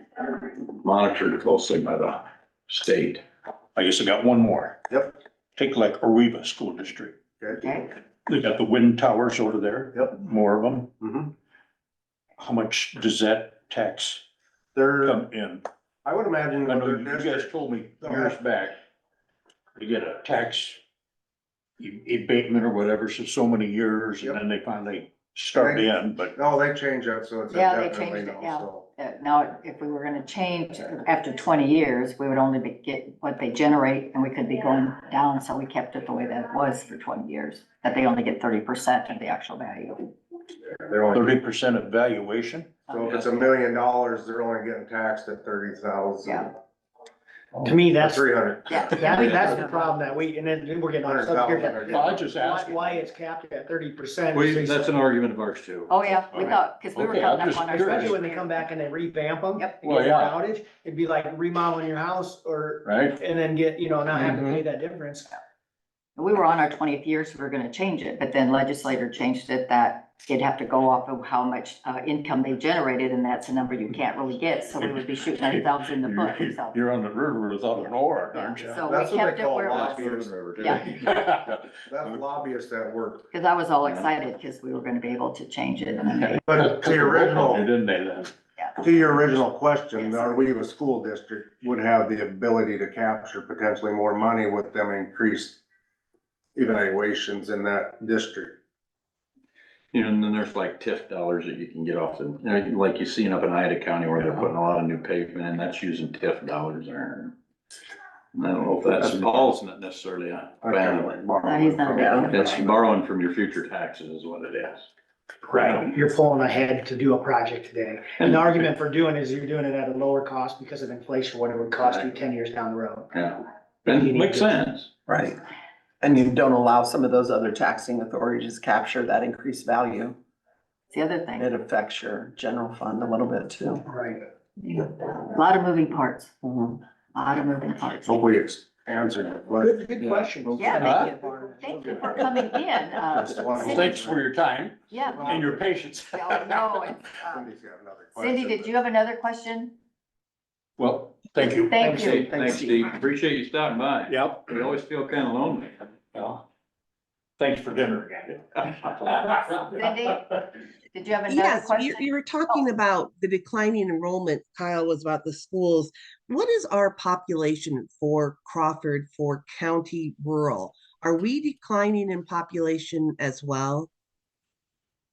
monitored closely by the state. I guess I got one more. Yep. Take like Arriva School District. Okay. Okay, They got the wind towers over there. Yep. More of them. Mhm. How much does that tax They're, come in? I would imagine. I know other you guys districts- told me years back, you get a tax e- abatement or whatever, so so many years, and then they finally start in, but No, Oh, they changed that, so it's. a Yeah, they definitely changed it, no, yeah. so. uh, now if we were gonna change after twenty years, we would only be, get what they generate and we could be going down, so we kept it the way that it was for twenty years, that they only get thirty percent of the actual value. They're only, thirty percent of valuation. so Oh, if it's a million dollars, they're only getting taxed at thirty thousand, Yeah. To me, that's, three hundred. Yeah. that, that's the problem that we, and then we're getting on subject here, Well, I just that why, asked. why it's capped at thirty percent. We, that's an argument of ours too. Oh, yeah, we thought, cause we were Okay, I'm counting up just on our. curious. Especially when they come back and they revamp them. Yep. And Well, get an yeah. outage, it'd be like remodeling your house or, Right? and then get, you know, not having Mm-hmm. to pay that difference. We were on our twentieth year, so we were gonna change it, but then legislator changed it that it'd have to go off of how much, uh, income they generated, and that's a number you can't really get, so we would be shooting ourselves in the foot, so. You're on the river without an oar, Yeah, aren't you? so That's Oh, we what they kept it call where it lots was, of- That's Mm-hmm. lobbyists that work, cause I was all excited, cause we were gonna be able to change it, and then but to your original, Didn't they then? to your original question, are we a school district would have the ability to capture potentially more money with them increased evaluations in that district? You know, and then there's like TIF dollars that you can get off the, you know, like you seen up in Ida County where they're putting a lot of new pavement and that's using TIF dollars there. And I don't know if that's, Paul's not necessarily a fan of it. uh, he's not a big fan. It's borrowing from your future taxes is what it is. Right. You're pulling ahead to do a project today. And the argument for doing is you're doing it at a lower cost because of inflation, what it would cost you ten years down the road. Yeah, and makes sense. Right. And you don't allow some of those other taxing authorities to capture that increased value. it's the other thing, It affects your general fund a little bit too. Right. a lot of moving parts, Mhm. a lot of moving parts. Hopefully it's answered, your question. Good, good question. Yeah, thank you, thank you for coming in, uh, Just one- Cindy. Thanks for your time yeah. and your patience. Yeah, no, it's, uh, Cindy's got another question. Cindy, did you have another question? Well, thank you. Thank you. Hey, Thanks, Steve. Appreciate you stopping by. Yep. We always feel kind of lonely. Well, Thanks for dinner again. Cindy, did you have another Yes, you, question? Oh. you were talking about the declining enrollment, Kyle was about the schools. What is our population for Crawford for county rural? Are we declining in population as well?